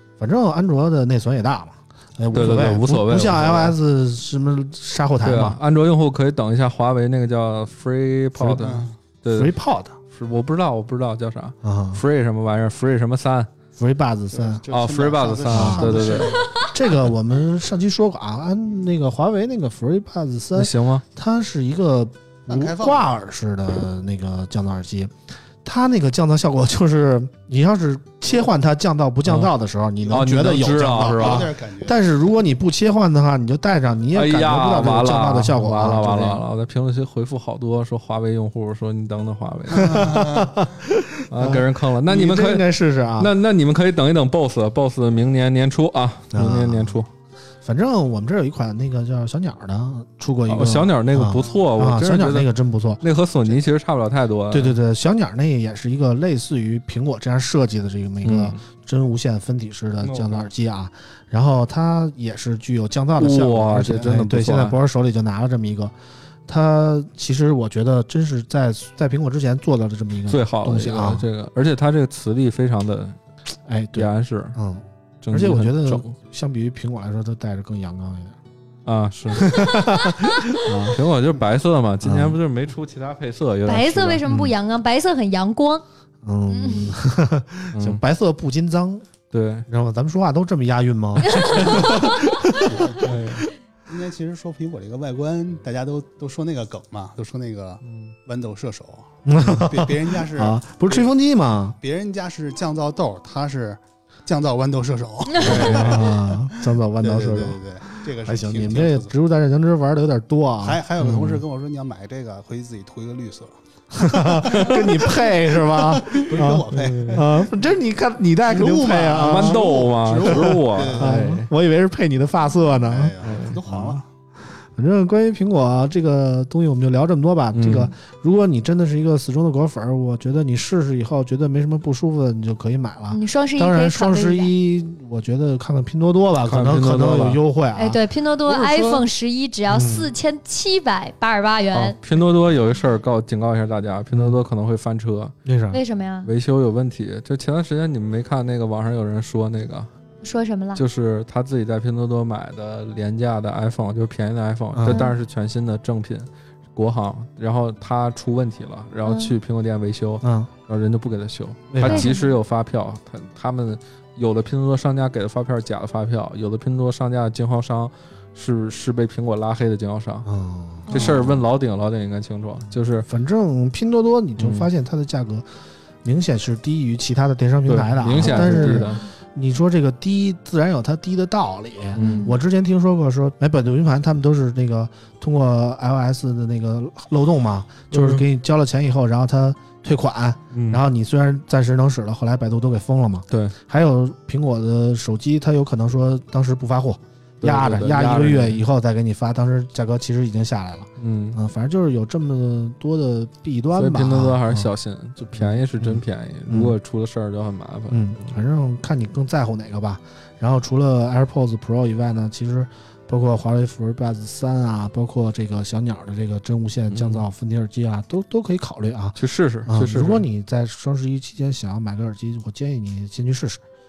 反正安卓的内存也大嘛，哎无对所对对谓，无所谓不不像无所谓 iOS 什么杀后台对啊嘛，安卓用户可以等一下华为那个叫 FreePod，嗯对对， ，FreePod 是我不知道，我不知道叫啥啊，Free 什么玩意儿，Free 什么三， ，FreeBuds 嗯三，哦，FreeBuds 三啊对对对，这个我们上期说过啊，安那个华为那个 FreeBuds 那三，行吗？它是一个不半开放挂耳式的那个降噪耳机。它那个降噪效果就是，你要是切换它降噪不降噪的时候，你能哦你觉得能有降知道噪是吧啊有点感觉。但是如果你不切换的话，你就戴上，你也哎感觉呀，不到完这个降了，噪的效果、啊完了完了就这完样了！我在评论区回复好多说华为用户说你等等华 为，啊，给人坑了。那嗯你们真可应以，该试试啊。啊那那你们可以等一等 BOSS，BOSS 明年年初啊，明年年初反正我们这儿有一款那个叫小鸟的，出过一个、哦小鸟那个不错，啊，我真小鸟是觉那得嗯个真不错。那和索尼其实差不了太多。啊对对对，小鸟那也是一个类似于苹果这样设计的这么一个嗯，真无线分体式的降噪耳机啊，然后它也是具有降噪的效果，哇而且这真的哎不对，错现啊在博尔手里就拿了这么一个，它其实我觉得真是在在苹果之前做到的这么一个最好的东一西个啊这个，而且它这个磁力非常的哎对，严实，嗯，整而且体我很觉得整相比于苹果来说，它戴着更阳刚一点。啊是啊，苹果就是白色嘛，今年不就是没出其他配色？有点白色为什什么不阳刚？白色很阳光，嗯，么行，白色不禁脏，嗯对，你知道吗？咱们说话都这么押韵吗？今年其实说苹果这个外观，大家都都说那个梗嘛，都说那个嗯豌豆射手， 别别人家是啊，不是吹风机吗？别人家是降噪豆，他是降噪豌豆射 手，啊，张枣弯刀射手对，对对对，这个是还哎行，挺你们挺这有特色的植入大战僵尸玩的有点多啊，还还有个同事跟我说，你要买这个回去自己涂一个绿色，跟你配是吧？不是跟我配。啊，这你看你戴肯定配啊，豌豆嘛，植物植物啊，啊对哎，我以为是配你的发色呢。哎呀，都黄啊了。反正关于苹果、这个东西，我们就聊这么多吧。嗯这个，如果你真的是一个死忠的果粉儿，我觉得你试试以后觉得没什么不舒服的，你就可以买了。你双十一当嗯可以然，考双虑十一下。一我觉得看看拼多多吧，可看能拼可多多能有吧优惠啊。哎，对，拼多多不是说 iPhone 十一只要嗯四千七百八十八元哦，拼多多有一事儿告警告一下大家，拼多多可能会翻车，为啥？为什么呀？维修有问题。就前段时间你们没看那个网上有人说那个，说什么了？就是他自己在拼多多买的廉价的 iPhone，就是便宜的 iPhone，啊嗯这当然是全新的正品，国行。然后他出问题了，然后去苹果店维修，嗯，然后人就不给他修。为他啥？即使有发票，他他们有的拼多多商家给的发票是假的发票，有的拼多多商家的经销商是是被苹果拉黑的经销商。嗯，这哦事儿问老顶，老顶应该清楚。就是反正拼多多你就发现它的价格明显是低于其他的电商平嗯对台的啊，明显但是是低的。你说这个低，自然有它低的道理。嗯我之前听说过说买百度云盘，他们都是那个通过 iOS 的那个漏洞嘛，就是给你交了钱以后，然后他退款，嗯然后你虽然暂时能使了，后来百度都给封了嘛。对，还有苹果的手机，它有可能说当时不发货，对压着对对压一压个着月你以后再给你发，当时价格其实已经下来了。嗯，嗯，反正就是有这么多的弊端所以吧。拼多多还是嗯小心，就便宜是真便宜，嗯如果出了事儿就很麻烦。嗯，反正看你更在乎哪个吧。然后除了 AirPods Pro 以外呢，其实包括华为 FreeBuds 三啊，包括这个小鸟的这个真无线降噪分体耳机啊，都都可以考虑啊。去试试，啊去试，试。如果你在双十一期间想要买个耳机，我建议你先去试试，